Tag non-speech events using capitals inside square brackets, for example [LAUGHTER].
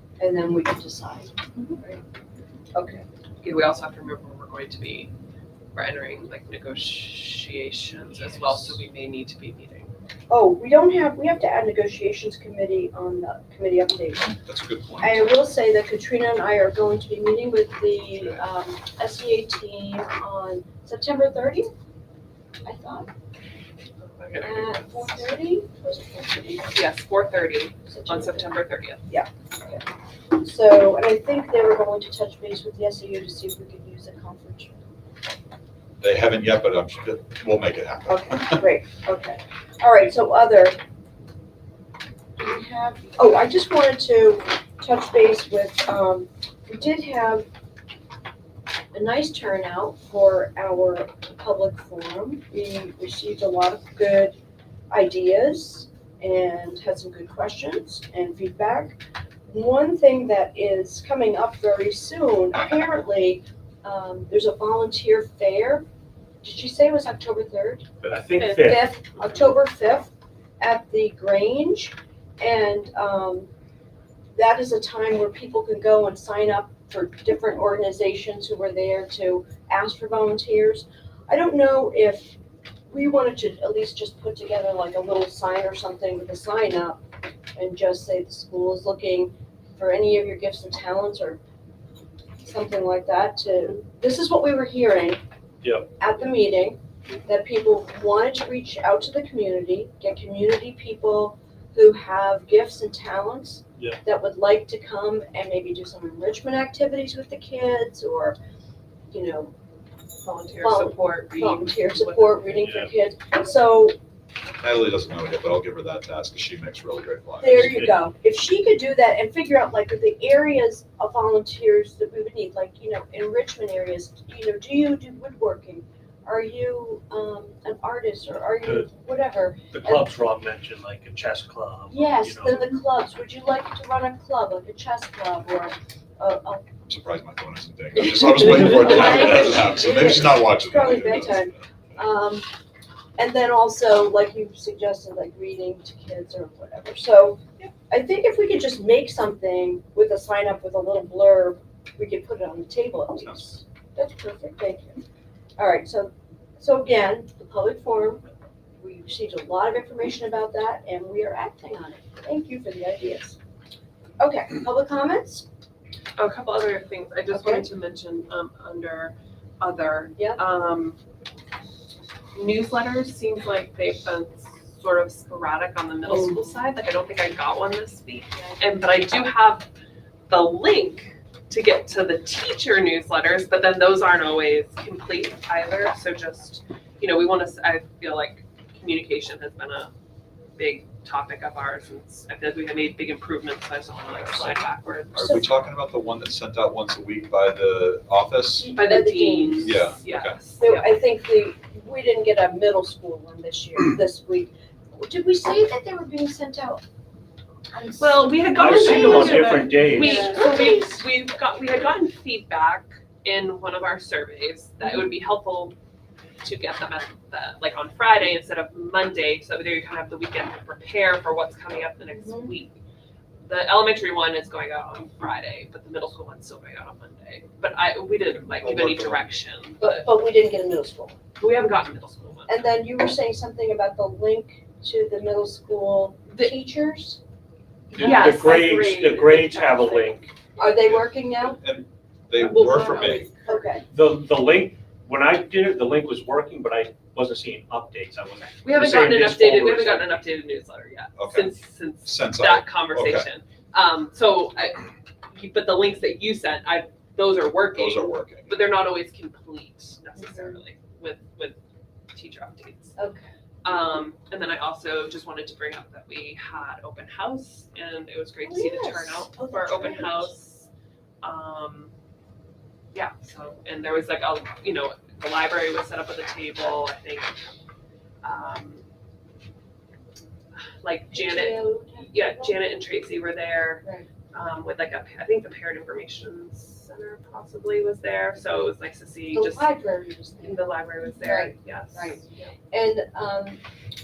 and then we can decide. right? Okay, Yeah, we also have to remember we're going to be, we're entering like negotiations as well, so we may need to be meeting. oh, we don't have, we have to add negotiations committee on the committee update. That's a good point. I will say that Katrina and I are going to be meeting with the um, SEA team on September thirtieth, I thought, Okay. at four thirty, was it four thirty? Yes, four thirty on September thirtieth. So, and I think they were going to touch base with the SAU to see if we could use a conference. room. They haven't yet, but I'm sure, we'll make it happen. Okay, great, okay. All right, so other. Do we have, oh, I just wanted to touch base with, um, we did have a nice turnout for our public forum. We received a lot of good ideas and had some good questions and feedback. One thing that is coming up very soon, apparently, um, there's a volunteer fair. Did she say it was October third? But I think Fifth. fifth, fifth, October fifth, at the Grange. And um, that is a time where people can go and sign up for different organizations who were there to ask for volunteers. I don't know if we wanted to at least just put together like a little sign or something with a sign up and just say the school is looking for any of your gifts and talents or something like that to, this is what we were hearing. Yep. At the meeting that people wanted to reach out to the community, get community people who have gifts and talents Yeah. that would like to come and maybe do some enrichment activities with the kids or, you know, Volunteer Vol- support, read. volunteer what- support, reading for kids. So [LAUGHS] Natalie doesn't know yet, but I'll give her that task, because she makes really great flyers. there you go. If she could do that and figure out like the areas of volunteers that we would need, like, you know, enrichment areas, you know, do you do woodworking? Are you, um, an artist or are you Good. whatever? the clubs Rob mentioned, like a chess club. you Yes, know. then the clubs, would you like to run a club, like a chess club or a, a, I'm surprised my phone isn't dinging. I was- I was waiting for it to happen, it hasn't happened, so maybe she's not watching. Probably bedtime. um, and then also, like you suggested, like reading to kids or whatever, so. I think if we could just make something with a sign up with a little blurb, we could put it on the table at least. That's perfect, thank you. All right, so, so again, the public forum, we received a lot of information about that and we are acting on it. Thank you for the ideas. Okay, public comments? Oh, A couple other things, I just Okay. wanted to mention, um, under other. Yeah. Um, newsletters, seems like they've been sort of sporadic on the Mm. middle school side, like I don't think I got one this week. And, but I do have the link to get to the teacher newsletters, but then those aren't always complete either, so just, you know, we wanna, s- I feel like communication has been a big topic of ours, and s- I feel like we've made big improvements, so I just don't wanna like slide backwards. Are we talking about the one that's sent out once a week by the office? By the deans. Yeah, Yes. So Yeah. I think the, we didn't get a middle school one this year, this week. Did we say that they were being sent out? on s- Well, we had gotten. I've seen them on Yeah. different days. We, Yeah. we, we got, we had gotten feedback in one of our surveys that it would be helpful to get them at the, like on Friday instead of Monday, so that you kind of have the weekend to prepare for what's coming up the next Mhm. week. The elementary one is going out on Friday, but the middle school one's still going out on Monday. But I, we didn't like give any I'll work on it. direction, But, but but we didn't get a middle school. we haven't gotten middle school one. And then you were saying something about the link to the middle school The- teachers? The- Yes, The I grades, agree. the grades have a link. Are they working now? And they We'll were find for out. me. Okay, The, the link, when I did it, the link was working, but I wasn't seeing updates. I wasn't. We You're haven't saying gotten an this updated, we forward haven't is gotten an updated newsletter yet, Okay. since, since Since I, that conversation. Um, so I, but the links that you sent, I, those are working. those are working. But they're not always complete necessarily with, with teacher updates. okay. Um, and then I also just wanted to bring up that we had open house and it was great to Oh, see the yes. turnout Oh, for our that's open right. house. Um, yeah, so, and there was like a, you know, the library was set up with a table, I think. Um, like Janet yeah, Janet and Tracy were there. Right. Um, with like a, I think the Parent Information Center possibly was there, so it was nice to see The just, library was there. the library was there, Right, yes. Right. And, um,